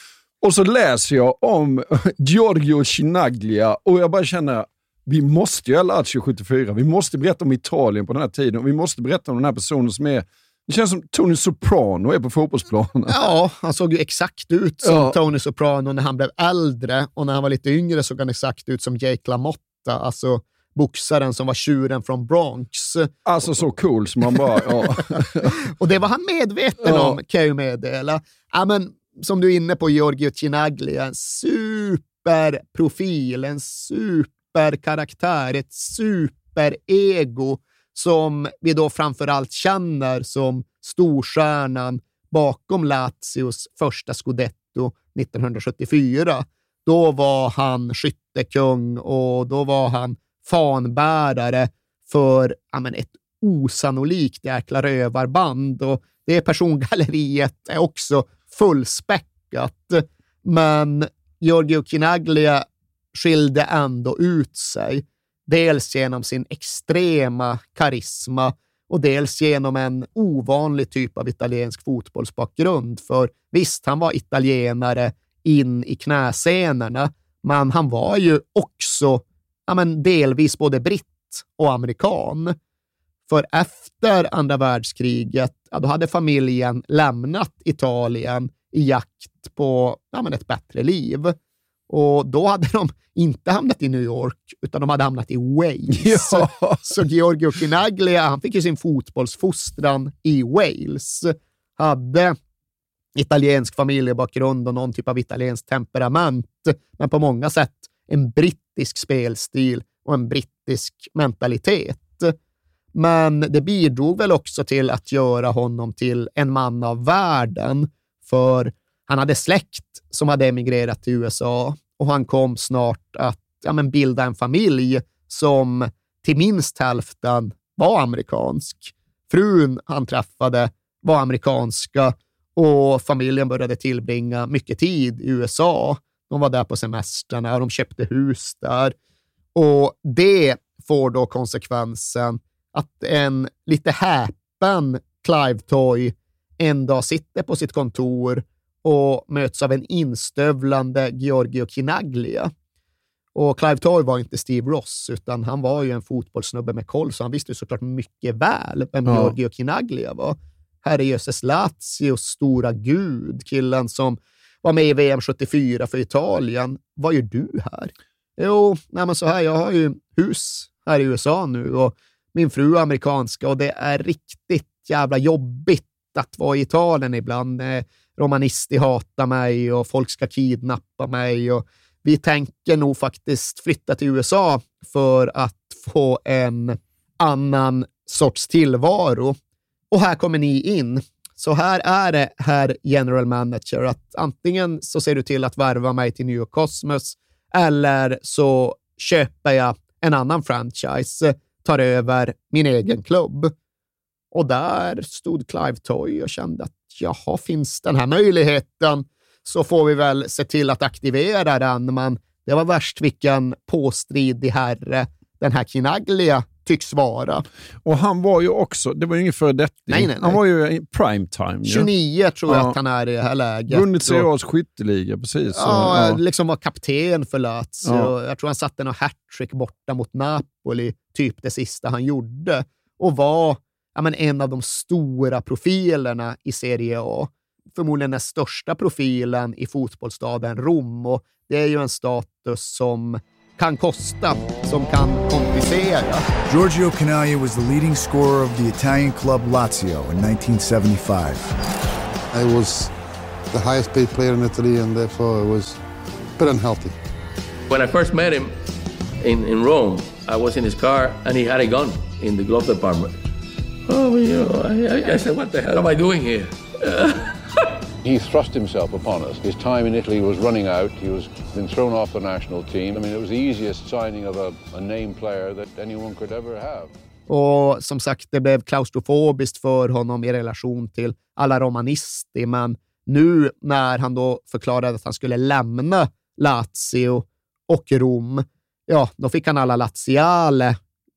och så läser jag om Giorgio Chinaglia och jag bara känner, vi måste göra Lazio 74. Vi måste berätta om Italien på den här tiden och vi måste berätta om den här personen som är det känns som Tony Soprano är på fotbollsplanen. Ja, han såg ju exakt ut som Ja. Tony Soprano när han blev äldre och när han var lite yngre såg han exakt ut som Jake LaMotta, alltså boxaren som var tjuren från Bronx. Alltså så cool som man bara... Ja. Och det var han medveten Ja. om, kan jag ju meddela. Ja, men, som du är inne på, Giorgio Chinaglia, en superprofil, en superkaraktär, ett superego som vi då framförallt känner som storstjärnan bakom Lazios första scudetto 1974. Då var han skyttekung och då var han fanbärare för ja, men ett osannolikt jäkla rövarband. Och det persongalleriet är också fullspäckat. Men Giorgio Chinaglia skilde ändå ut sig. Dels genom sin extrema karisma och dels genom en ovanlig typ av italiensk fotbollsbakgrund. För visst, han var italienare in i knäsenorna, men han var ju också ja, men delvis både britt och amerikan. För efter andra världskriget, ja, då hade familjen lämnat Italien i jakt på ja, men ett bättre liv. Och då hade de inte hamnat i New York, utan de hade hamnat i Wales. Ja. Så Giorgio Chinaglia, han fick ju sin fotbollsfostran i Wales. Hade italiensk familjebakgrund och någon typ av italienskt temperament, men på många sätt en brittisk spelstil och en brittisk mentalitet. Men det bidrog väl också till att göra honom till en man av världen, för han hade släkt som hade emigrerat till USA och han kom snart att ja, men bilda en familj som till minst hälften var amerikansk. Frun han träffade var amerikanska och familjen började tillbringa mycket tid i USA. De var där på semestrarna de köpte hus där. Och det får då konsekvensen att en lite häpen Clive Toy en dag sitter på sitt kontor och möts av en instövlande Giorgio Chinaglia. Och Clive Toy var inte Steve Ross, utan han var ju en fotbollssnubbe med koll, så han visste ju såklart mycket väl vem Ja. Giorgio Chinaglia var. Herrejösses Lazios stora gud, killen som var med i VM 74 för Italien. Vad gör du här? Jo, nej men så här, jag har ju hus här i USA nu och min fru är amerikanska och det är riktigt jävla jobbigt att vara i Italien ibland. Eh, Romanisti hatar mig och folk ska kidnappa mig och vi tänker nog faktiskt flytta till USA för att få en annan sorts tillvaro. Och här kommer ni in. Så här är det, herr general manager, att antingen så ser du till att värva mig till New York Cosmos eller så köper jag en annan franchise, tar över min egen klubb. Och där stod Clive Toy och kände att jaha, finns den här möjligheten? Så får vi väl se till att aktivera den, men Det var värst vilken påstridig herre den här Kinaglia tycks vara. Och han var ju också, det var ju ingen föredetting, han var ju i primetime. ju. 29 tror jag Ja. att han är i det här läget. Vunnit Och- Serie A's skytteliga, precis. Ja, ja. liksom var kapten för Lazio. Ja. Jag tror han satte något hattrick borta mot Napoli, typ det sista han gjorde. Och var ja, men en av de stora profilerna i Serie A. Förmodligen den största profilen i fotbollsstaden Rom. Och det är ju en status som kan kosta, som kan komplicera. Giorgio Canaglia was the leading scorer of the Italian club Lazio in 1975. I was the highest paid player in Italy, and therefore I was a bit unhealthy. When I first met him in, in Rome, I was in his car and he had a gun in the glove department. Oh, you know, I, I, I said, what the hell am I doing here? He thrust himself upon us. His time in Italy was running out. He was been thrown off the national team. I mean, it was the easiest signing of a, a name player that anyone could ever have. Och som sagt, det blev klaustrofobiskt för honom i relation till alla romanisti, men nu när han då förklarade att han skulle lämna Lazio och Rom, ja, då fick han alla laziale